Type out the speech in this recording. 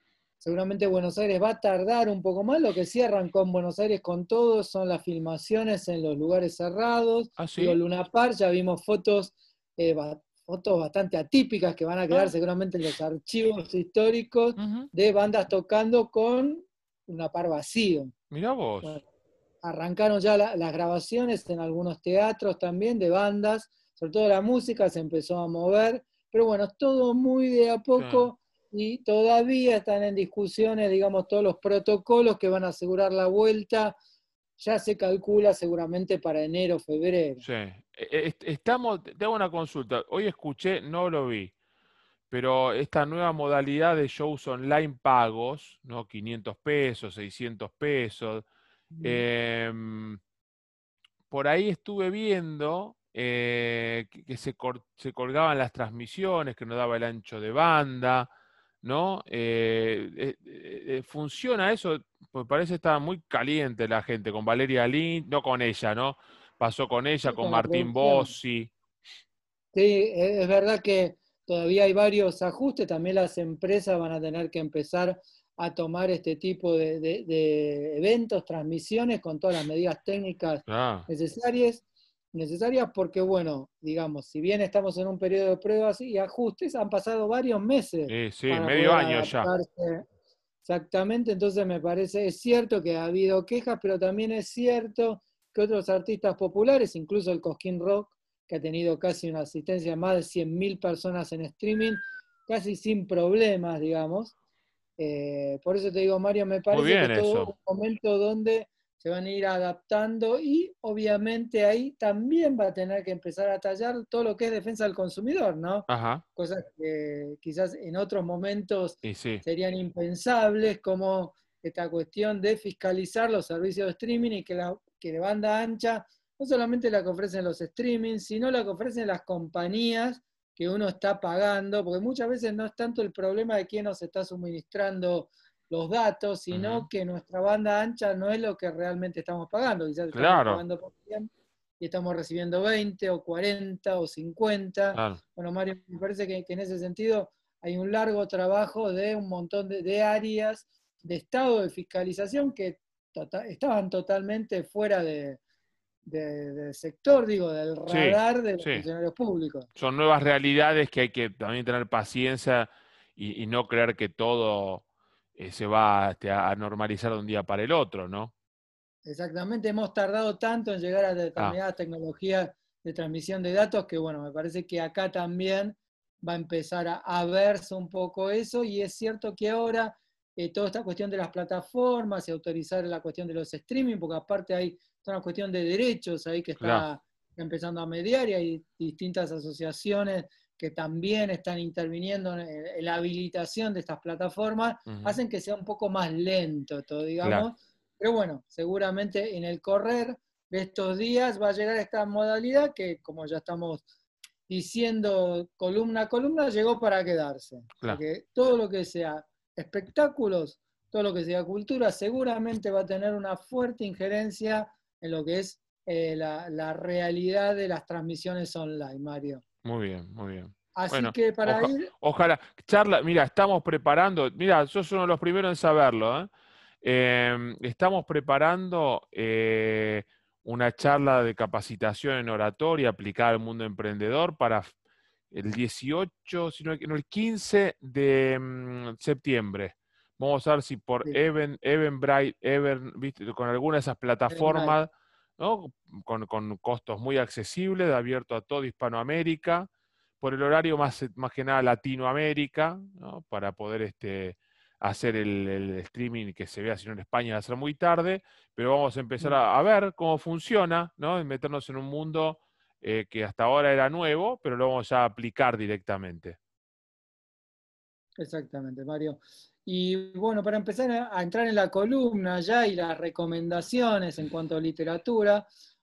Seguramente Buenos Aires va a tardar un poco más. Lo que sí arrancó en Buenos Aires con todo son las filmaciones en los lugares cerrados. ¿Ah, sí? Luna Park, ya vimos fotos eh, fotos bastante atípicas que van a quedar ah. seguramente en los archivos históricos de bandas tocando con una par vacío. Mira vos. arrancaron ya las grabaciones en algunos teatros también de bandas, sobre todo la música se empezó a mover, pero bueno, todo muy de a poco. Y todavía están en discusiones, digamos, todos los protocolos que van a asegurar la vuelta ya se calcula seguramente para enero, febrero. Sí. E, e, estamos, te hago una consulta. Hoy escuché, no lo vi, pero esta nueva modalidad de shows online pagos, ¿no? 500 pesos, 600 pesos. Em, por ahí estuve viendo eh, que, se, se, colgaban las transmisiones, que no daba el ancho de banda, ¿no? Eh, eh, ¿Funciona eso? Pues parece que estaba muy caliente la gente, con Valeria Lind, no con ella, ¿no? Pasó con ella, con, Martín Bossi. Sí, e, es verdad que todavía hay varios ajustes, también las empresas van a tener que empezar a tomar este tipo de, eventos, transmisiones con todas las medidas técnicas ah. necesarias, necesarias porque, bueno, digamos, si bien estamos en un periodo de pruebas y ajustes, han pasado varios meses. Sí, sí, medio año ya. Exactamente, entonces me parece, es cierto que ha habido quejas, pero también es cierto que otros artistas populares, incluso el Cosquín Rock, que ha tenido casi una asistencia de más de 100.000 personas en streaming, casi sin problemas, digamos, eh, por eso te digo, Mario, me parece que es un momento donde se van a ir adaptando y obviamente ahí también va a tener que empezar a tallar todo lo que es defensa del consumidor, ¿no? Cosas que quizás en otros momentos serían impensables, como esta cuestión de fiscalizar los servicios de streaming y que la, que de banda ancha no solamente la que ofrecen los streaming, sino la que ofrecen las compañías que uno está pagando, porque muchas veces no es tanto el problema de quién nos está suministrando los datos, sino que nuestra banda ancha no es lo que realmente estamos pagando. Quizás estamos pagando por 100 y estamos recibiendo 20 o 40 o 50. Bueno, Mario, me parece que, en ese sentido hay un largo trabajo de un montón de, áreas de estado de fiscalización que tota-, estaban totalmente fuera de, del sector, digo, del radar de los funcionarios públicos. Son nuevas realidades que hay que también tener paciencia y, no creer que todo eh, se va este, a normalizar de un día para el otro, ¿no? Exactamente, hemos tardado tanto en llegar a determinadas ah. tecnologías de transmisión de datos que, bueno, me parece que acá también va a empezar a, verse un poco eso y es cierto que ahora eh, toda esta cuestión de las plataformas y autorizar la cuestión de los streaming, porque aparte hay una cuestión de derechos ahí que está empezando a mediar y hay distintas asociaciones que también están interviniendo en, la habilitación de estas plataformas, hacen que sea un poco más lento todo, digamos. Pero bueno, seguramente en el correr de estos días va a llegar esta modalidad que, como ya estamos diciendo columna a columna, llegó para quedarse. Porque todo lo que sea espectáculos, todo lo que sea cultura, seguramente va a tener una fuerte injerencia en lo que es eh, la, realidad de las transmisiones online, Mario. Muy bien, muy bien. Así que para ir... Ojalá, charla, mira, estamos preparando, mira, sos uno de los primeros en saberlo, ¿eh? Em, estamos preparando eh, una charla de capacitación en oratoria aplicada al mundo emprendedor para el 18, sino el 15 de mm, septiembre. Vamos a ver si por Even, Eventbrite, Even, con alguna de esas plataformas, ¿no? con, costos muy accesibles, abierto a toda Hispanoamérica, por el horario más, más que nada Latinoamérica, ¿no? para poder este, hacer el, streaming que se vea, si no en España va a ser muy tarde, pero vamos a empezar a, ver cómo funciona, ¿no? meternos en un mundo eh, que hasta ahora era nuevo, pero lo vamos a aplicar directamente. Exactamente, Mario. Y bueno, para empezar a, entrar en la columna ya y las recomendaciones en cuanto a literatura,